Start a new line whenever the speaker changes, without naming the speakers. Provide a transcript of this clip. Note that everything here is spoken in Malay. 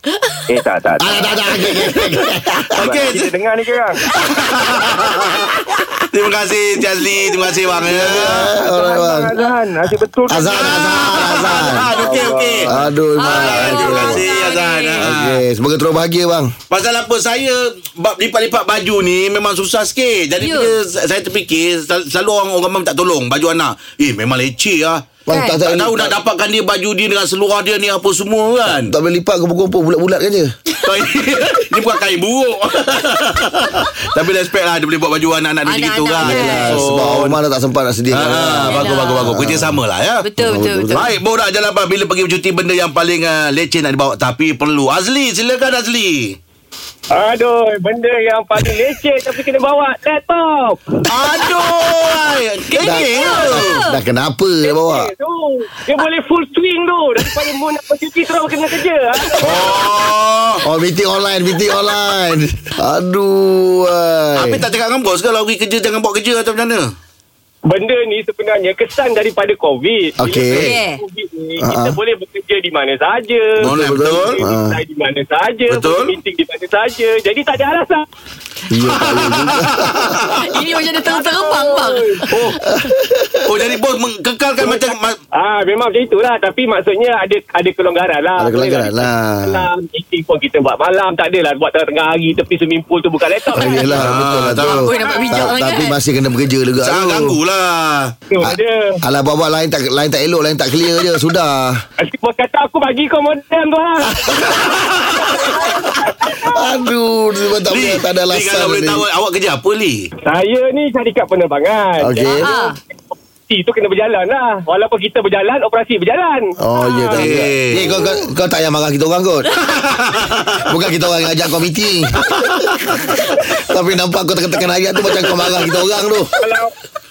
Eh tak tak tak
Ah, dah dah okey okey, okey.
Okey,
Kita dengar ni kerang
terima kasih Jazli. Terima kasih bang. ya.
Alright bang.
Azan Asyik betul tu.
Azan azan azan.
Azan, okey, okey.
Aduh bang.
Ah, Terima kasih Azan. Ah.
Okey, semoga terus bahagia bang.
Pasal apa saya bab lipat-lipat baju ni memang susah sikit. Jadi
Ya.
yeah. bila saya terfikir sel- selalu orang orang memang tak tolong baju anak. Eh memang leceh ah.
Bang
Kan?
tak
Tak
tak
tahu nak dapatkan dia baju dia dengan seluar dia ni apa semua kan.
tak boleh lipat kumpul-kumpul bulat-bulat kan je.
Ini bukan kain buruk. Tapi respect lah dia boleh buat baju anak-anak dia
Anak-anak
gitu kan.
dia.
Yelah,
So,
sebab orang rumah dah tak sempat nak sedia.
Ah, bagus bagus bagus. Kerja sama lah ya.
Betul betul betul
Baik, borak je lah Abang. Bila pergi bercuti Benda yang paling uh, leceh nak dibawa Tapi perlu Azli, silakan Azli
Aduh, benda yang paling leceh tapi kena bawa laptop.
Aduh ai,
Dah,
Kenyek
dah, dah kenapa dia bawa?
Eh, Tu, dia boleh full swing tu. Daripada mu nak bercuti terus kena kerja. ah.
Oh
Oh meeting online Meeting online Aduh
Habis
ay.
tak cakap dengan bos ke Kalau pergi kerja Jangan buat kerja atau macam mana
Benda ni sebenarnya kesan daripada COVID. Bila
Okey.
kita COVID ni, kita
Ah.
boleh bekerja di mana saja.
Boleh, betul.
Boleh
Ah.
design di mana saja.
Betul.
Boleh meeting di mana saja. Jadi tak ada alasan.
Ya tak boleh juga.
Ini macam dia terbang bang
Oh Oh jadi bos mengkekalkan macam ma-
Ah memang macam itulah tapi maksudnya ada ada kelonggaran lah.
Ada kelonggaran
Boleh
lah.
buat Malam meeting pun kita buat malam tak adalah buat tengah hari tepi swimming pool tu bukan laptop.
Oh, Yelah
Ah,
betul lah
tak
tu
apa, nampak bijak
Ta-
sangat.
Tapi masih kena bekerja juga
Jangan
tu. Ah,
ganggu lah
Tu dia.
Alah buat-buat lain tak lain tak elok Lain tak clear je Sudah
Nanti bos kata aku bagi kau modem tu lah.
Aduh Sebab tak, boleh, tak ada
Li
alasan
kalau boleh
ni.
tahu eh. Awak kerja apa Li
Saya ni syarikat penerbangan.
Okey
Ah,
Operasi tu kena berjalan lah. Walaupun kita berjalan, operasi berjalan.
Oh ya tak
Okey.
Eh kau, kau, kau tak payah marah kita orang kot Bukan kita orang yang ajak kau meeting Tapi nampak kau tekan-tekan ayat tu Macam kau marah kita orang tu
Kalau